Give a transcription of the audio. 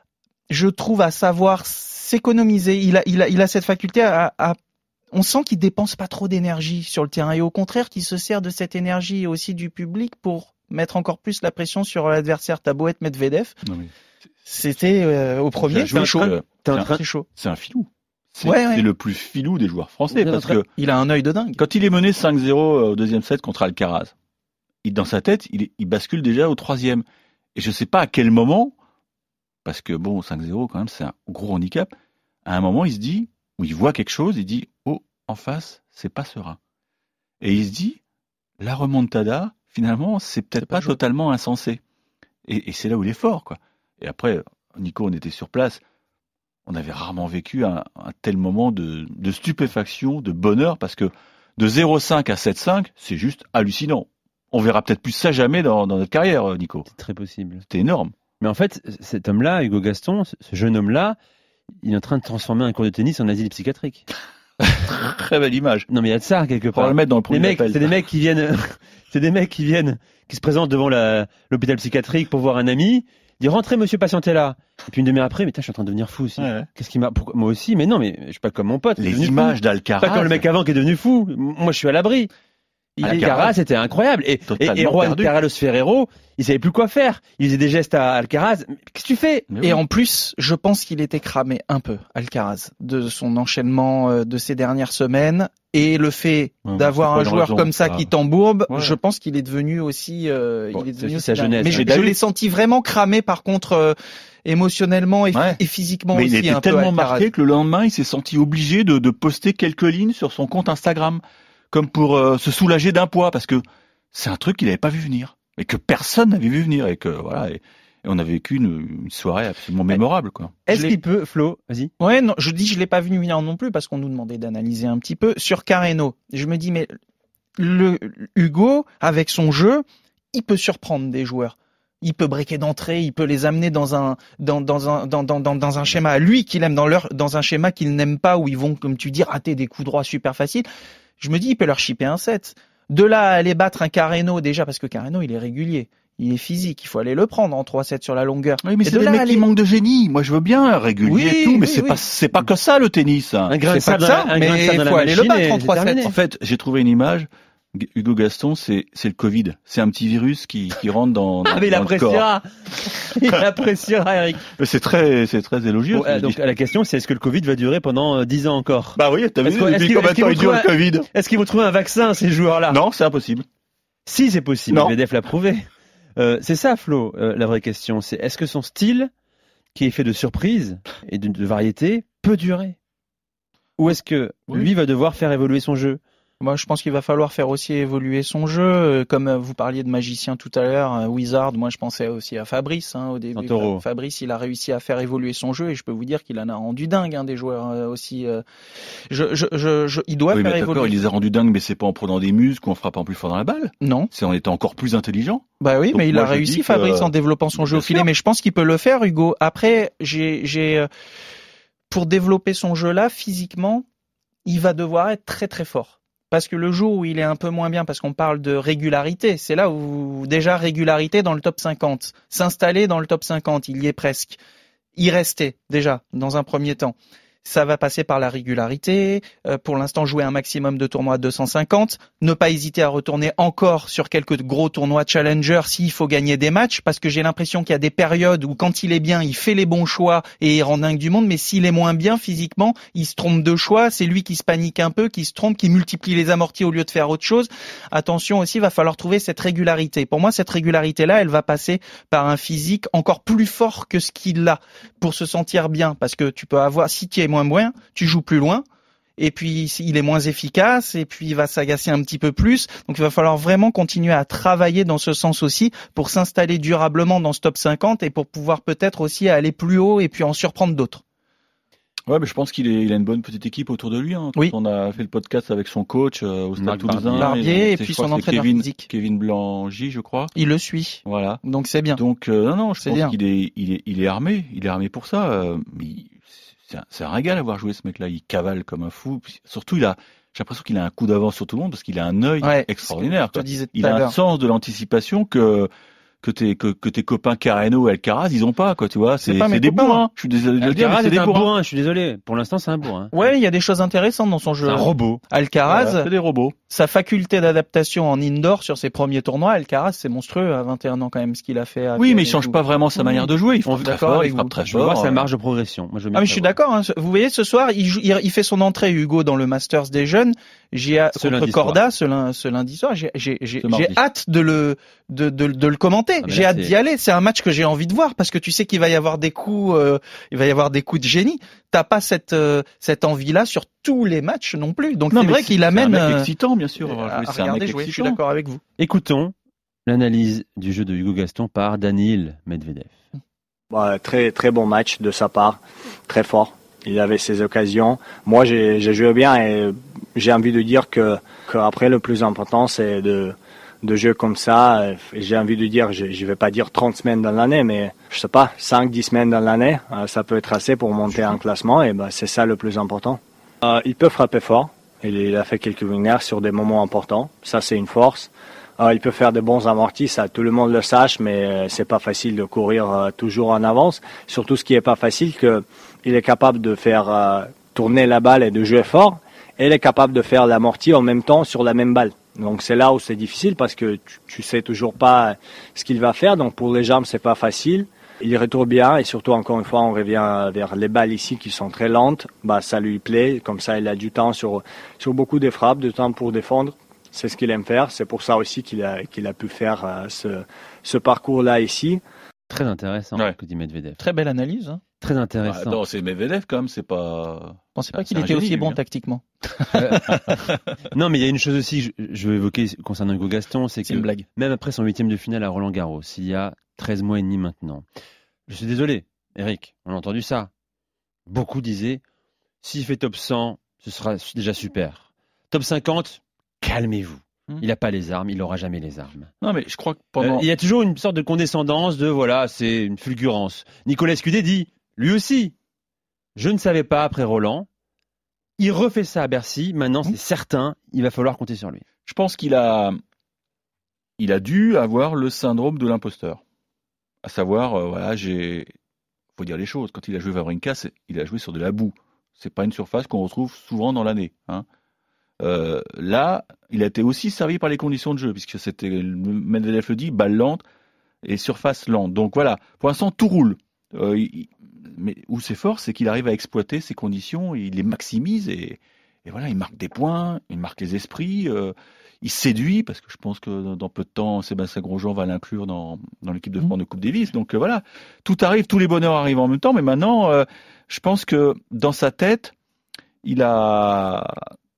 je trouve, à savoir s'économiser. Il a il a il a cette faculté à, à on sent qu'il dépense pas trop d'énergie sur le terrain et au contraire qu'il se sert de cette énergie aussi du public pour mettre encore plus la pression sur l'adversaire. T'as beau être Medvedev, c'était euh, au premier, C'est chaud. chaud. c'est un filou. C'est Ouais, le plus filou des joueurs français parce que Il a un œil de dingue. quand il est mené 5-0 au deuxième set contre Alcaraz, il, dans sa tête, il, bascule déjà au troisième. Et je sais pas à quel moment, parce que bon, 5-0 quand même, c'est un gros handicap. À un moment, il se dit, ou il voit quelque chose, il dit, oh, en face, c'est pas serein. Et il se dit, la remontada, finalement, c'est peut-être pas totalement insensé. Et, et c'est là où il est fort, quoi. Et après, Nico, on était sur place. On avait rarement vécu un, un tel moment de, de stupéfaction, de bonheur, parce que de 0,5 à 7,5, c'est juste hallucinant. On verra peut-être plus ça jamais dans, dans notre carrière, euh, Nico. C'est très possible. C'était énorme. Mais en fait, cet homme-là, Hugo Gaston, ce ce jeune homme-là, il est en train de transformer un cours de tennis en asile psychiatrique. Très belle image. Non, mais il y a de ça quelque On va part. le mettre dans le Les premier mecs, appel. c'est des mecs qui viennent, c'est des mecs qui viennent, qui se présentent devant l'hôpital psychiatrique pour voir un ami, dire rentrez monsieur patientez là. Et puis une demi-heure après, mais je suis en train de devenir fou aussi. Ouais, ouais. Qu'est-ce qui m'a, moi aussi, mais non, mais je suis pas comme mon pote. Les images d'Alcaraz. Pas comme le mec avant qui est devenu fou. Moi, je suis à l'abri. Il Alcaraz, c'était incroyable. Et, et, et Juan perdu. Carlos Ferrero, il savait plus quoi faire. Il faisait des gestes à Alcaraz. Qu'est-ce que tu fais Et en plus, je pense qu'il était cramé un peu, Alcaraz, de son enchaînement euh, de ces dernières semaines. Et le fait Ouais, d'avoir un joueur raison, comme ça ça. qui t'embourbe, Ouais. je pense qu'il est devenu aussi, euh, Bon, il est devenu aussi sa jeunesse. Mais je, Mais je David- l'ai senti vraiment cramé, par contre, euh, émotionnellement et, Ouais. et physiquement Mais aussi il était un tellement marqué que le lendemain, il s'est senti obligé de, de poster quelques lignes sur son compte Instagram, comme pour euh, se soulager d'un poids, parce que c'est un truc qu'il n'avait pas vu venir, et que personne n'avait vu venir, et que voilà, et, et on a vécu une, une soirée absolument mémorable, quoi. Est-ce qu'il peut, Flo, vas-y. Ouais, non, je dis je l'ai pas vu venir non plus parce qu'on nous demandait d'analyser un petit peu sur Carreno. Je me dis mais le Hugo avec son jeu, il peut surprendre des joueurs. Il peut breaker d'entrée, il peut les amener dans un dans dans un dans dans dans, dans un schéma à lui qu'il aime dans leur dans un schéma qu'il n'aime pas où ils vont comme tu dis rater des coups droits super faciles. Je me dis il peut leur chipper un set. De là à aller battre un Carreno déjà parce que Carreno il est régulier. Il est physique, il faut aller le prendre en 3-7 sur la longueur. Oui, mais c'est de des là mecs à qui manquent de génie. Moi, je veux bien régulier Oui, et tout, mais oui, c'est oui. pas c'est pas que ça le tennis. Un grain de C'est pas sable ça, la- un mais grain de sable dans faut la aller le battre en c'est 3-7. terminé. En fait, j'ai trouvé une image. Hugo Gaston, c'est c'est le Covid. C'est un petit virus qui, qui rentre dans, dans, Ah, mais il dans le corps. il appréciera, Eric. C'est très c'est très élogieux. Bon, euh, donc, dis. la question, c'est est-ce que le Covid va durer pendant euh, 10 ans encore Bah oui, t'as vu combien de temps il dure le Covid Est-ce qu'ils vont trouver un vaccin, ces joueurs-là Non, c'est impossible. Si, c'est possible. Medvedev l'a prouvé. Euh, c'est ça, Flo, euh, la vraie question. C'est est-ce que son style, qui est fait de surprises et de, de variété, peut durer? Ou est-ce que Oui. lui va devoir faire évoluer son jeu? Moi, je pense qu'il va falloir faire aussi évoluer son jeu. Euh, Comme euh, vous parliez de magicien tout à l'heure, euh, Wizard, moi je pensais aussi à Fabrice hein, au début. Fabrice, il a réussi à faire évoluer son jeu et je peux vous dire qu'il en a rendu dingue hein, des joueurs euh, aussi. euh, je, je, je, je- il doit Oui, mais faire d'accord, évoluer. il les a rendus dingues, mais c'est pas en prenant des muscles ou en frappant plus fort dans la balle. Non, C'est en étant encore plus intelligent. bah oui, Donc mais il a réussi Fabrice euh, en développant son jeu au filet. sûr. Mais je pense qu'il peut le faire, Hugo. Après, j'ai, j'ai pour développer son jeu là physiquement, il va devoir être très très fort. Parce que le jour où il est un peu moins bien, parce qu'on parle de régularité, c'est là où déjà régularité dans le top 50, s'installer dans le top 50, il y est presque, y rester déjà dans un premier temps. Ça va passer par la régularité. Euh, pour l'instant, jouer un maximum de tournois à 250. Ne pas hésiter à retourner encore sur quelques gros tournois challenger s'il faut gagner des matchs, parce que j'ai l'impression qu'il y a des périodes où quand il est bien, il fait les bons choix et il rend dingue du monde, mais s'il est moins bien physiquement, il se trompe de choix. C'est lui qui se panique un peu, qui se trompe, qui multiplie les amortis au lieu de faire autre chose. Attention aussi, il va falloir trouver cette régularité. Pour moi, cette régularité-là, elle va passer par un physique encore plus fort que ce qu'il a pour se sentir bien, parce que tu peux avoir, si tu es moins bien, tu joues plus loin. Et puis il est moins efficace, et puis il va s'agacer un petit peu plus. Donc il va falloir vraiment continuer à travailler dans ce sens aussi pour s'installer durablement dans ce top 50 et pour pouvoir peut-être aussi aller plus haut et puis en surprendre d'autres. Ouais, mais je pense qu'il il a une bonne petite équipe autour de lui. Hein. Oui. On a fait le podcast avec son coach euh, au Stade Marc Toulousain. Barbier et puis son entraîneur Kevin, physique. Kevin Blangy, je crois. Il le suit, Voilà. donc c'est bien. Donc euh, non, non, je pense bien. qu'il est, il est, il est armé. Il est armé pour ça. euh, mais il- c'est un, régal à voir jouer ce mec-là. Il cavale comme un fou. Surtout, il a, j'ai l'impression qu'il a un coup d'avance sur tout le monde parce qu'il a un œil Ouais, extraordinaire. Quoi. Il a un sens de l'anticipation que que tes que, que tes copains Carreno et Alcaraz ils ont pas quoi tu vois C'est des bourrins je suis désolé de le dire mais Alcaraz c'est est des bourrins bourrin, je suis désolé. Pour l'instant, c'est un bourrin. Ouais, il y a des choses intéressantes dans son jeu. Un robot. Alcaraz, c'est des robots sa faculté d'adaptation en indoor sur ses premiers tournois, Alcaraz, c'est monstrueux à 21 ans quand même ce qu'il a fait. à oui mais il change pas vraiment sa manière de jouer il frappe très fort il frappe très fort sa euh, marge de progression. Moi, je Ah mais je suis d'accord. Hein. Vous voyez ce soir, il, joue- il, il fait son entrée Hugo dans le Masters des jeunes. J'ai Ce contre Corda ce, lin- ce lundi soir. J'ai j'ai- j'ai- Ce mardi. j'ai hâte de le de, de, de le commenter. Ah, j'ai hâte d'y aller. C'est un match que j'ai envie de voir parce que tu sais qu'il va y avoir des coups, euh, il va y avoir des coups de génie. T'as pas cette euh, cette envie là sur tous les matchs non plus. Donc c'est vrai qu'il c'est amène un mec euh, excitant bien sûr à, à jouer. à c'est un regarder mec jouer. Je suis d'accord avec vous. Écoutons l'analyse du jeu de Hugo Gaston par Daniil Medvedev. Ouais, très très bon match de sa part, très fort. Il avait ses occasions. Moi, j'ai j'ai joué bien et j'ai envie de dire que, que après le plus important, c'est de de jouer comme ça. Et J'ai envie de dire, je, je vais pas dire 30 semaines dans l'année, mais je sais pas, 5 10 semaines dans l'année, euh, ça peut être assez pour monter un classement et ben c'est ça le plus important. Euh, il peut frapper fort. Il, a fait quelques winners sur des moments importants. Ça, c'est une force. Euh, il peut faire de bons amortis, ça tout le monde le sache, mais euh, c'est pas facile de courir euh, toujours en avance. Surtout ce qui est pas facile, que il est capable de faire euh, tourner la balle et de jouer fort, et il est capable de faire l'amorti en même temps sur la même balle. Donc c'est là où c'est difficile parce que tu, tu sais toujours pas ce qu'il va faire. Donc pour les jambes c'est pas facile. Il retourne bien et surtout encore une fois on revient vers les balles ici qui sont très lentes. Bah ça lui plaît. Comme ça il a du temps sur sur beaucoup de frappes, du temps pour défendre. C'est ce qu'il aime faire. C'est pour ça aussi qu'il a qu'il a pu faire euh, ce ce parcours là ici. Très intéressant, Ouais. que dit Medvedev. Très belle analyse. Hein. Très Ah, intéressant. non c'est Medvedev quand même c'est pas Je pensais pas qu'il était génie, aussi bon hein. tactiquement. non, mais il y a une chose aussi que je, je veux évoquer concernant Hugo Gaston, c'est C'est que une blague. même après son huitième de finale à Roland Garros, il y a 13 mois et demi maintenant, je suis désolé, Eric, on a entendu ça. Beaucoup disaient, s'il fait top 100, ce sera déjà super. Top 50, calmez-vous. Hmm. Il n'a pas les armes, il n'aura jamais les armes. non mais je crois que Euh, pendant il y a toujours une sorte de condescendance de voilà, c'est une fulgurance. Nicolas Scudé dit, lui aussi, je ne savais pas après Roland. Il refait ça à Bercy. Maintenant, c'est certain, il va falloir compter sur lui. je pense qu'il a, il a dû avoir le syndrome de l'imposteur. À savoir, euh, voilà, j'ai, faut dire les choses. Quand il a joué Vavrinka, il a joué sur de la boue. C'est pas une surface qu'on retrouve souvent dans l'année. Hein. Euh, là, il a été aussi servi par les conditions de jeu, puisque c'était, Medvedev le dit, balle lente et surface lente. Donc voilà, pour l'instant, tout roule. Euh, il- mais où c'est fort, c'est qu'il arrive à exploiter ces conditions, il les maximise et, et voilà, il marque des points, il marque les esprits, euh, il séduit parce que je pense que dans peu de temps, Sébastien Grosjean va l'inclure dans, dans l'équipe de France de Coupe Davis. Donc euh, voilà, tout arrive, tous les bonheurs arrivent en même temps. Mais maintenant, euh, je pense que dans sa tête, il a,